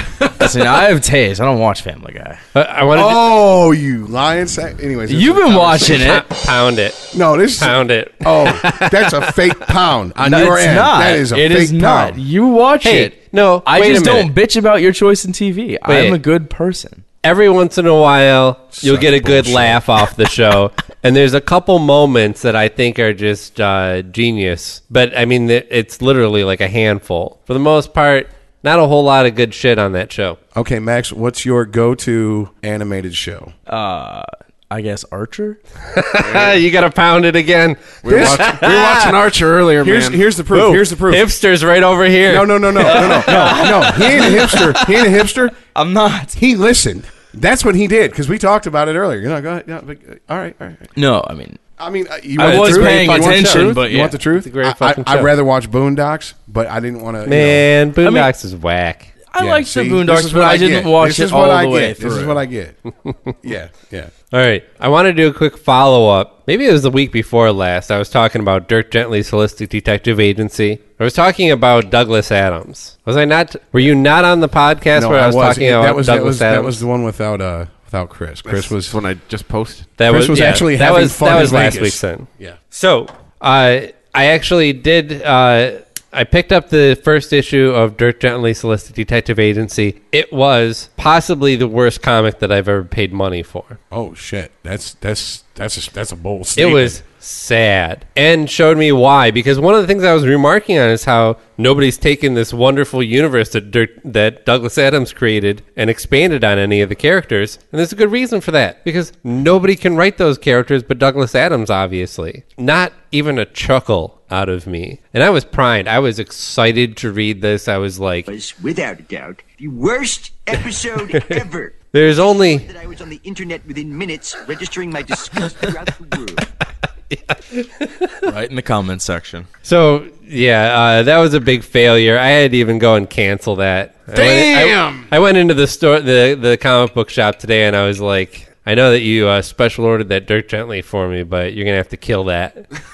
Listen, I have taste. I don't watch Family Guy. I, I wanted Oh, you lying sack. Anyways, this You've is a been conversation. watching it. to pound it, No, this is pound it. Oh, that's a fake pound on No, your it's end. not. That is a It fake is not. pound. You watch Hey, it. no, I wait a just minute. don't bitch about your choice in TV. Wait. I'm a good person. Every once in a while, you'll Such get a good bullshit. laugh off the show, and there's a couple moments that I think are just uh, genius. But I mean, th- it's literally like a handful. For the most part, not a whole lot of good shit on that show. Okay, Max, what's your go-to animated show? Uh, I guess Archer. you got to pound it again. We Oh, were watching, we were watching Archer earlier, Here's man. here's the proof. Here's the proof. Hipsters right over here. No, no, no, no, no, no, no, no. He ain't a hipster. He ain't a hipster. I'm not. He listened. That's what he did because we talked about it earlier. You know, go ahead. Yeah, but, uh, all right, all right. No, I mean, I mean, uh, you I want the was truth? paying You want the attention, truth? but you want the yeah. truth? a great I- fucking I, show. would rather watch Boondocks, but I didn't want to. Man, Boondocks is whack. I liked see, the this is Boondocks, what but I didn't get. watch This it is all what the I way get. through. This is what I get. yeah, yeah. All right. I want to do a quick follow up. Maybe it was the week before last. I was talking about Dirk Gently's Holistic Detective Agency. I was talking about Douglas Adams. Was I not? Were you not on the podcast where I was, talking It- about that was that Douglas was that Adams? was the one without uh without Chris. Chris was This one I just posted. That Chris was yeah, actually that having was, fun That in was last Vegas. week's then. Yeah. So uh, I actually did. Uh, I picked up the first issue of Dirk Gently's Solicit Detective Agency. It was possibly the worst comic that I've ever paid money for. Oh shit! That's that's that's a, that's a bold It statement. was sad and showed me why. Because one of the things I was remarking on is how nobody's taken this wonderful universe that Dirk, that Douglas Adams created and expanded on any of the characters, and there's a good reason for that because nobody can write those characters but Douglas Adams, obviously. Not even a chuckle out of me, and I was primed. I was excited to read this. I was like, was, without a doubt, the worst episode ever. "There's only." That I was on the internet within minutes, registering my disgust throughout the world. right in the comments section. So yeah, uh, that was a big failure. I had to even go and cancel that. Damn! I went, I- I went into the store, the the comic book shop today, and I was like, I know that you uh, special ordered that Dirk Gently for me, but you're gonna have to kill that.